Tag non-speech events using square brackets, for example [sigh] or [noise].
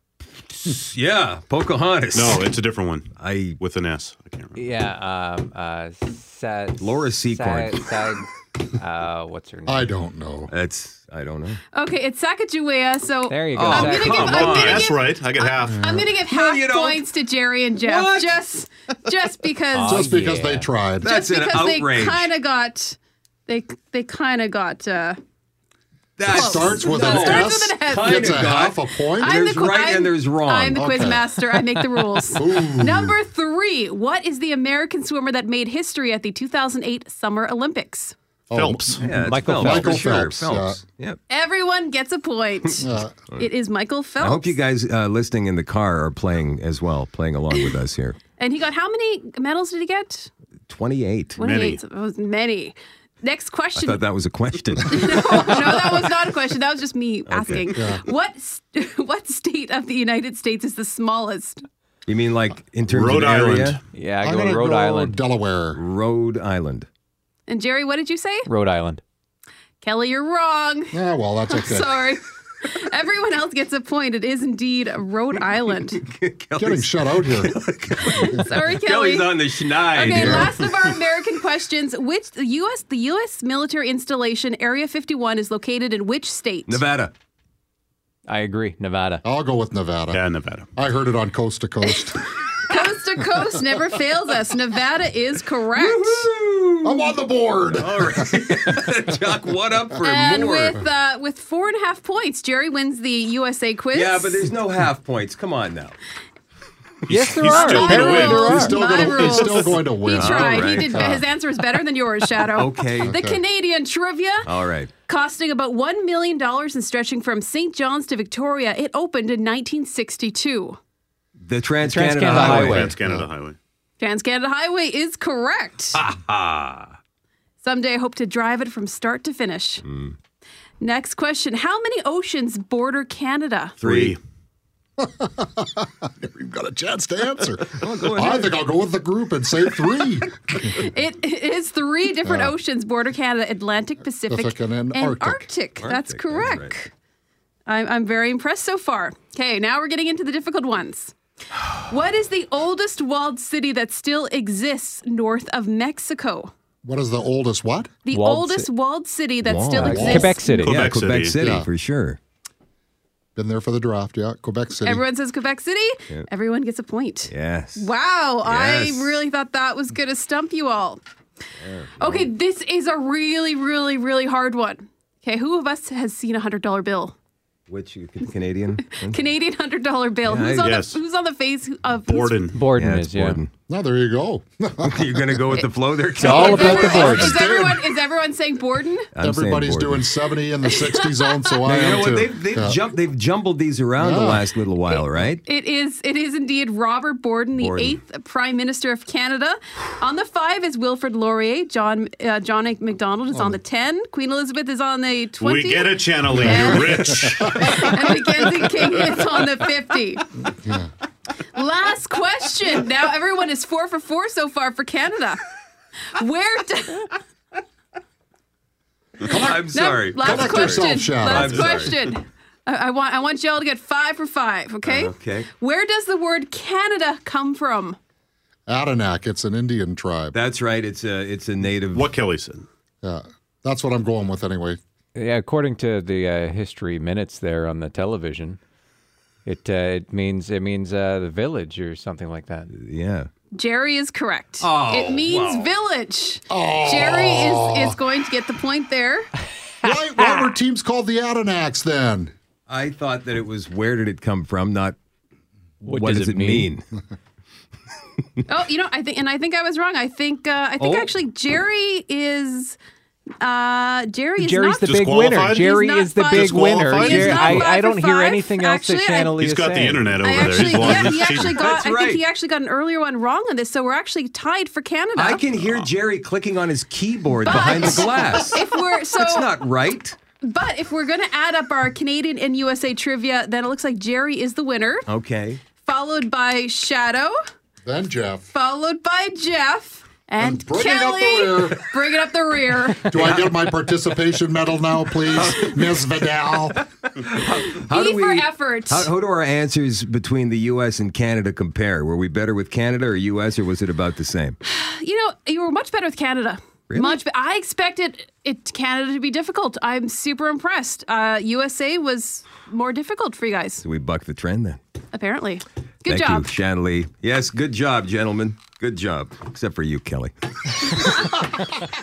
yeah, Pocahontas. No, it's a different one I with an S. I can't remember. Yeah. Um, uh, sa- Laura sa- Secord. sa- uh, what's her name? I don't know. that's I don't know. Okay, it's Sacagawea, so there you go. Oh, I'm gonna Sac- give- Come I'm on, gonna that's give- right. I get half. I'm gonna give half you don't. points to Jerry and Jeff What? just [laughs] just because Oh, Just because yeah. they tried. That's just an because outrage. they kinda got they they kinda got uh That Close. Starts with No. an Starts S. with an S. Gets a Kinda got- half a point. I'm There's the, qu- right I'm- and there's wrong. I'm the Okay. quiz master. [laughs] I make the rules. Number three. What is the American swimmer that made history at the 2008 Summer Olympics? Phelps. Yeah, it's Michael Oh, Phelps. Phelps. for sure. Phelps, Phelps. Yep. Everyone gets [laughs] a point. Uh, it is Michael Phelps. Oh, I hope you guys uh, listening in the car are playing as well, playing along with us here. And he got how many medals did he get? 28. I 28. That was many. Next question. [laughs] thought that was a question. no, that was not a question. That was just [laughs] me asking. What st- [laughs] what state of the United States is the smallest? you mean like in terms Rhode of area? Island. yeah, I I'm go going to Rhode go Island. Delaware. Rhode [laughs] Island. And Jerry, what did you say? Rhode Island. Kelly, [laughs] you're wrong. [laughs] Yeah, well, that's okay. Sorry. [laughs] Everyone else gets a point. It is indeed Rhode [laughs] Island. Getting shut out here. Sorry, Kelly. the schneid. Okay, last of our American questions. Which the U.S. the U.S. military installation Area 51 is located in which state? [laughs] Nevada. I agree. Nevada. I'll go with Nevada. Yeah, Nevada. I heard it on coast [laughs] to coast. Coast to coast never fails us. Nevada is correct. I'm on the board. All right. Chuck, what up for And more? with uh, with four and a half points, Jerry wins the USA quiz. yeah, but there's no half points. Come on [laughs] now. Yes, there he's are. still My gonna win. rules, He's still my gonna- he's still rules. going to win. He tried. All He right. did. His answer was better than yours, Shadow. [laughs] Okay. Uh. The Canadian trivia. All right. Costing about $1 million and stretching from St. John's to Victoria, it opened in 1962. The Trans Canada Trans-Canada Highway. Highway. Trans Canada Highway. Trans Canada Highway is correct. Someday I hope to drive it from start to finish. Next question How many oceans border Canada? Three. You've got a chance [laughs] to answer. I think I'll go with the group and say three. It is three different oceans border Canada Atlantic, Pacific, Pacific and then and Arctic. Arctic. That's Arctic, that's correct. right. I'm, I'm very impressed so far. Okay, now we're getting into the difficult ones. What is the oldest walled city that still exists north of Mexico? What is the oldest what? The Walled oldest ci- walled city that still Walled. exists. Quebec City. Quebec yeah, Quebec City, City. Yeah. for sure. Been there for the draft, yeah. Quebec City. Everyone says Quebec City. Everyone gets a point. Yes. Wow, Yes. I really thought that was going to stump you all. Okay, this is a really, really, really hard one. Okay, who of us has seen a hundred dollar bill? Which Canadian? Canadian hundred dollar bill. who's I- on yes. the Who's on the face of who's- Borden. Borden yeah, it's is, yeah. Borden. No, there you go. [laughs] [laughs] You're going to go with the flow there, Kelly? Is all about the everyone- board. Is everyone is everyone saying Borden? I'm saying Everybody's Borden. doing 70 in the 60 zone, [laughs] so I You am know what? too. They've, they've, Yeah. jumped, they've jumbled these around the Yeah. last little while, right? It is. It is indeed Robert Borden, the Borden. eighth Prime Minister of Canada. On the five is Wilfrid Laurier. John uh, John MacDonald Oh is on the ten. Queen Elizabeth is on the twenty. We get it, Channeling. Yeah. You're [laughs] rich. and Mackenzie King is on the 50. Last question. Now everyone is four for four so far for Canada. Where? Do, I'm sorry. No, last Collect question. yourself, Shannon. last I'm sorry. question. I, I want I want y'all to get five for five. Okay. Uh, Okay. Where does the word Canada come from? Adinak, it's an Indian tribe. That's right. It's a it's a native. What Kelly said. yeah. That's what I'm going with anyway. Yeah, according to the uh, history minutes there on the television, it uh, it means it means uh, the village or something like that. Yeah. Jerry is correct. Oh, it means village. Jerry is Oh. is going to get the point there. Why, why were teams called the Adirondacks then? I thought that it was where did it come from, not what, does, it mean? Oh, you know, I think, and I think I was wrong. I think, uh, I think Oh. actually, Jerry is, uh, Jerry is Jerry's not. the big Disqualified? winner. He's Jerry not is the five- big winner. Disqualified? Jerry, He's I, not I five don't for hear five. anything else Actually, I- that Channelie He's is got the saying. internet over I there. actually, He's lost yeah, his he [laughs] actually cheating. got. That's I right. think he actually got an earlier one wrong on this, so we're actually tied for [laughs] Canada. I can hear Jerry clicking on his keyboard behind [laughs] the glass. [laughs] if we're so, That's not right. but if we're gonna add up our Canadian and USA trivia, then it looks like Jerry is the winner, Oh. Okay. followed by Shadow, Then Jeff. followed by Jeff, and, And bringing up the Kelly. rear. Bringing up the rear. Do I [laughs] get my participation medal now, please, Ms. Vidal? How E do we? for effort. How, how do our answers between the U.S. and Canada compare? Were we better with Canada or U.S. or was it about the same? You know, you were much better with Canada. Much. Be- I expected it Canada to be difficult. I'm super impressed. Uh, USA was more difficult for you guys, So we bucked the trend then. apparently. Thank Good job. you, Shanley. Yes, good job, gentlemen. Good job, except for you, Kelly.